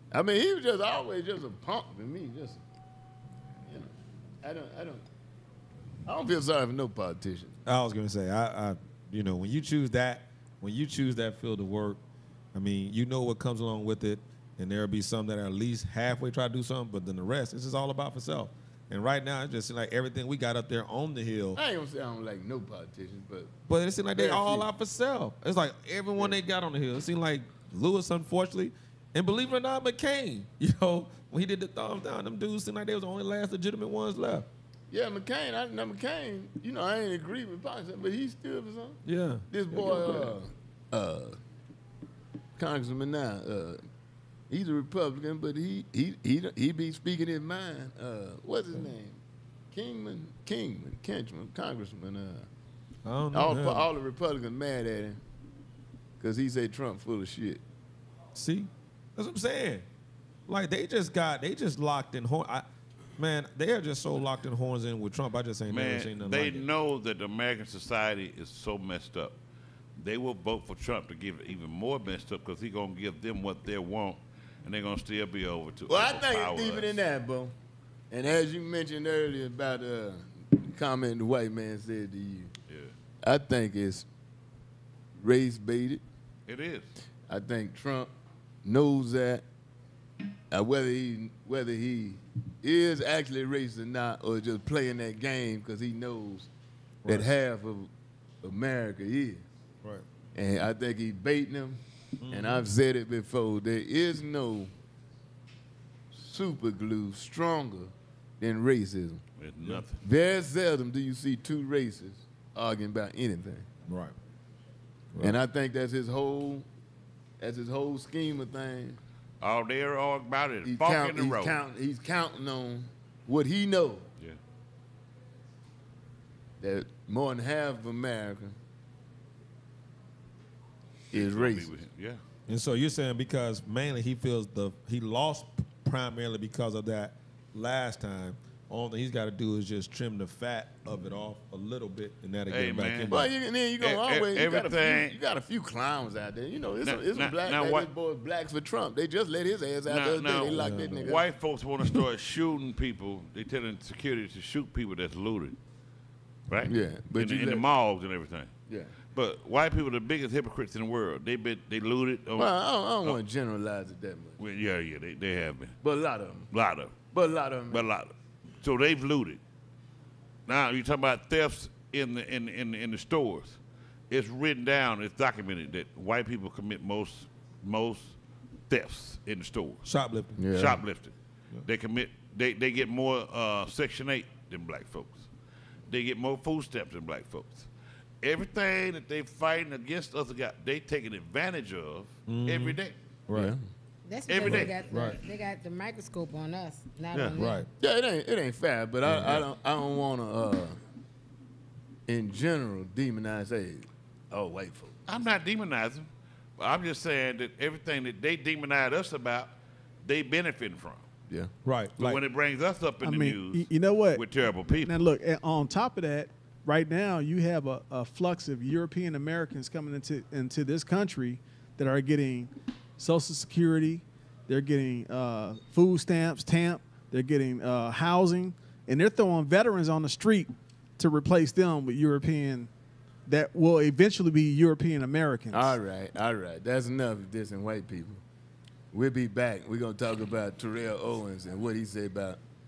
I mean, he was just always just a punk to me. Just, you know, I don't, I don't, I don't feel sorry for no politician. I was gonna say, I, I, you know, when you choose that, when you choose that field of work, I mean, you know what comes along with it, and there'll be some that are at least halfway try to do something, but then the rest, it's just all about for self. And right now, it just seems like everything we got up there on the hill, I ain't gonna say I don't like no politicians, but but it seems like they all out for self. It's like everyone they got on the hill. It seemed like Lewis, unfortunately, and believe it or not, McCain. You know, when he did the thumbs down, them dudes seemed like they was the only last legitimate ones left. yeah, McCain. I know McCain. You know, I ain't agree with politics, but he stood for something. Yeah. This boy, uh, uh, Congressman now, uh, he's a Republican, but he he he he be speaking his mind. Uh, what's his name? Kingman, Kingman, Kingman, Congressman. Uh, I don't know. all, all the Republicans mad at him because he said Trump full of shit. See, that's what I'm saying. Like they just got, they just locked in horn. I, man, they are just so locked in horns in with Trump. I just ain't never seen nothing they like it. know that the American society is so messed up. They will vote for Trump to give it even more messed up because he's gonna give them what they want, and they're gonna still be over to. Well, I think it's deeper us. than that, Bo. And as you mentioned earlier about uh, comment the white man said to you, Yeah, I think it's race baited. it is. I think Trump knows that. Uh, whether he whether he is actually racist or not, or just playing that game because he knows that half of America is. Right. And I think he's baiting them. And I've said it before. There is no super glue stronger than racism. It's nothing. Very seldom do you see two races arguing about anything. Right. And I think that's his whole that's his whole scheme of things. All they're all about it He's, is fork count, in the he's, road. count, he's counting on what he knows Yeah. that more than half of America is racist. Yeah. And so you're saying because mainly he feels the he lost primarily because of that last time. All thing he's got to do is just trim the fat of it off a little bit, and that'll Hey, get him back man. in. Well, there. you, and then you go E- e- always you got, a few, everything- you got a few clowns out there. You know, it's Now- a, it's now- a black now now what- boy blacks for Trump. They just let his ass out Now, the other now, day. They locked that nigga. white folks want to start shooting people. They telling security to shoot people that's looted, right? Yeah, but in, the, you in the malls and everything. Yeah. But white people are the biggest hypocrites in the world. They been they looted. On, Well, I don't, don't oh. want to generalize it that much, well, yeah, yeah, they, they have been. but a lot of them. A lot of, 'em. But a lot of them. but a lot of. 'em. So they've looted. Now you're talking about thefts in the in in in the stores. It's written down. It's documented that white people commit most most thefts in the stores. Shoplifting. Yeah. shoplifting. They commit. They, they get more uh, Section Eight than black folks. They get more food stamps than black folks. Everything that they're fighting against us, got they taking advantage of every day. Right. That's Every because day. they got, the, Right. they got the microscope on us, not Yeah. on them. Right. Yeah, it ain't it ain't fair, but I, I don't I don't want to uh, in general demonize hey, oh white folks. I'm not demonizing, but I'm just saying that everything that they demonize us about, they benefiting from. Yeah. Right. But Like, when it brings us up in I the mean, news, y- you know what? we're terrible people. Now look, on top of that, right now you have a, a flux of European Americans coming into into this country that are getting Social Security, they're getting uh, food stamps, TANF, they're getting uh, housing, and they're throwing veterans on the street to replace them with European that will eventually be European Americans. All right, all right. That's enough of this and white people. We'll be back. We're gonna talk about Terrell Owens and what he said about